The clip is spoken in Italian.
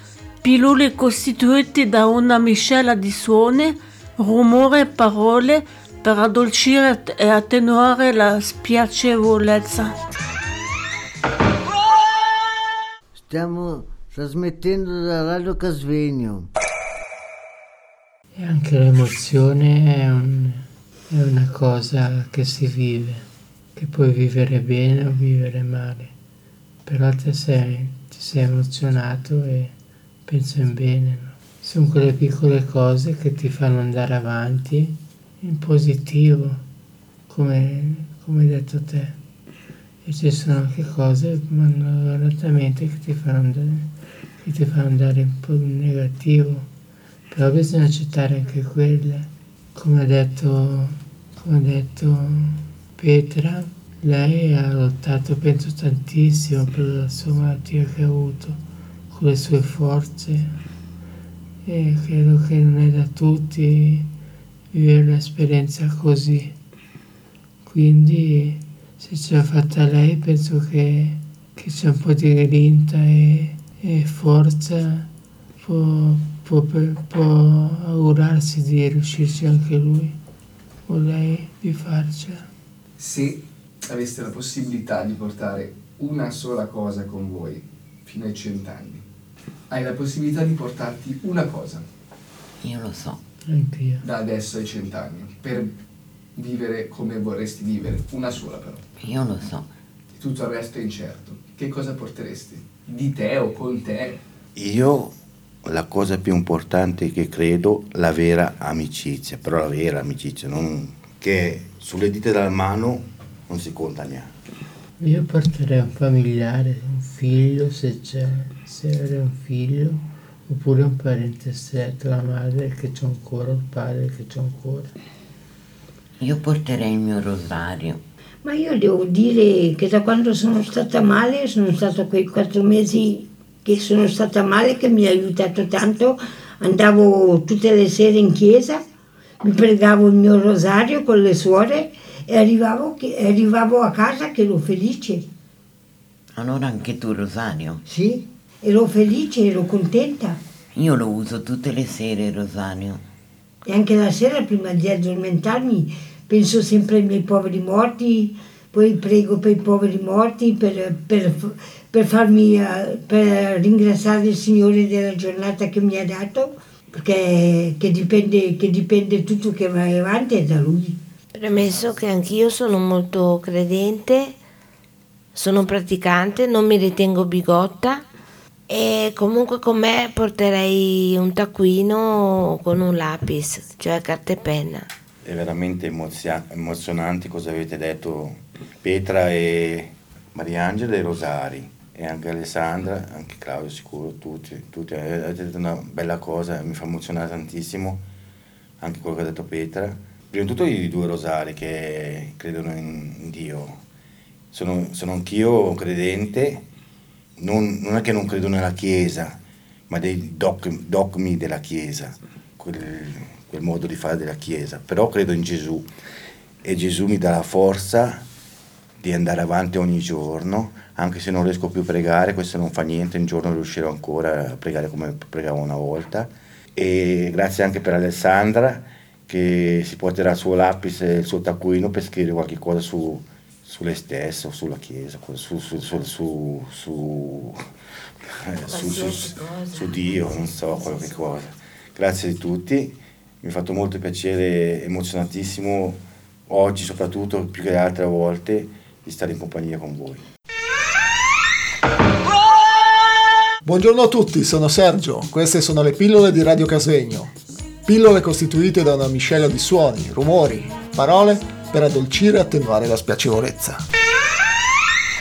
pillole costituite da una miscela di suoni, rumore e parole per addolcire e attenuare la spiacevolezza. Stiamo trasmettendo da Radio Casvegno. E anche l'emozione è, un, è una cosa che si vive, che puoi vivere bene o vivere male, però te sei, ti sei emozionato e penso in bene. No? Sono quelle piccole cose che ti fanno andare avanti in positivo, come, come hai detto te. E ci sono anche cose malauratamente che ti fanno andare, che ti fanno andare un po' in negativo però bisogna accettare anche quelle. Come ha detto, come ha detto Petra, lei ha lottato, penso, tantissimo per la sua malattia che ha avuto, con le sue forze e credo che non è da tutti vivere un'esperienza così. Quindi se ce l'ha fatta lei penso che, che c'è un po' di grinta e, e forza può può, può augurarsi di riuscirci anche lui o lei di farcela. Se aveste la possibilità di portare una sola cosa con voi fino ai cent'anni, hai la possibilità di portarti una cosa. Io lo so. Anch'io. Da adesso ai cent'anni, per vivere come vorresti vivere, una sola però. Io lo so. Tutto il resto è incerto. Che cosa porteresti? Di te o con te? Io la cosa più importante che credo, la vera amicizia, però la vera amicizia, non che sulle dita della mano non si conta neanche. Io porterei un familiare, un figlio se c'è, se avere un figlio, oppure un parente stretto, la madre che c'è ancora, il padre che c'è ancora. Io porterei il mio rosario. Ma io devo dire che da quando sono stata male, sono stato quei quattro mesi che sono stata male, che mi ha aiutato tanto. Andavo tutte le sere in chiesa, mi pregavo il mio rosario con le suore e arrivavo, che, arrivavo a casa che ero felice. Allora anche tu rosario? Sì, ero felice, ero contenta. Io lo uso tutte le sere il rosario. E anche la sera prima di addormentarmi penso sempre ai miei poveri morti, poi prego per i poveri morti, per, per, per, farmi, eh, per ringraziare il Signore della giornata che mi ha dato, perché che dipende, che dipende tutto che va avanti da Lui. Premesso che anch'io sono molto credente, sono praticante, non mi ritengo bigotta e comunque con me porterei un taccuino con un lapis, cioè carta e penna. È veramente emozia- emozionante cosa avete detto Petra e Mariangela e Rosari e anche Alessandra, anche Claudio sicuro, tutti, tutti. Avete detto una bella cosa, mi fa emozionare tantissimo anche quello che ha detto Petra. Prima di tutto i due Rosari che credono in Dio. Sono, sono anch'io credente, non, non, è che non credo nella Chiesa, ma dei dogmi, dogmi della Chiesa, quel, quel modo di fare della Chiesa. Però credo in Gesù e Gesù mi dà la forza di andare avanti ogni giorno, anche se non riesco più a pregare, questo non fa niente, un giorno riuscirò ancora a pregare come pregavo una volta. E grazie anche per Alessandra che si porterà il suo lapis e il suo taccuino per scrivere qualche cosa su, su lei stessa o sulla Chiesa, su, su, su, su, Dio, non so, qualche cosa. Grazie di tutti, mi ha fatto molto piacere, emozionatissimo oggi soprattutto più che altre volte di stare in compagnia con voi. Buongiorno a tutti, sono Sergio, queste sono le pillole di Radio Casvegno. Pillole costituite da una miscela di suoni, rumori, parole per addolcire e attenuare la spiacevolezza.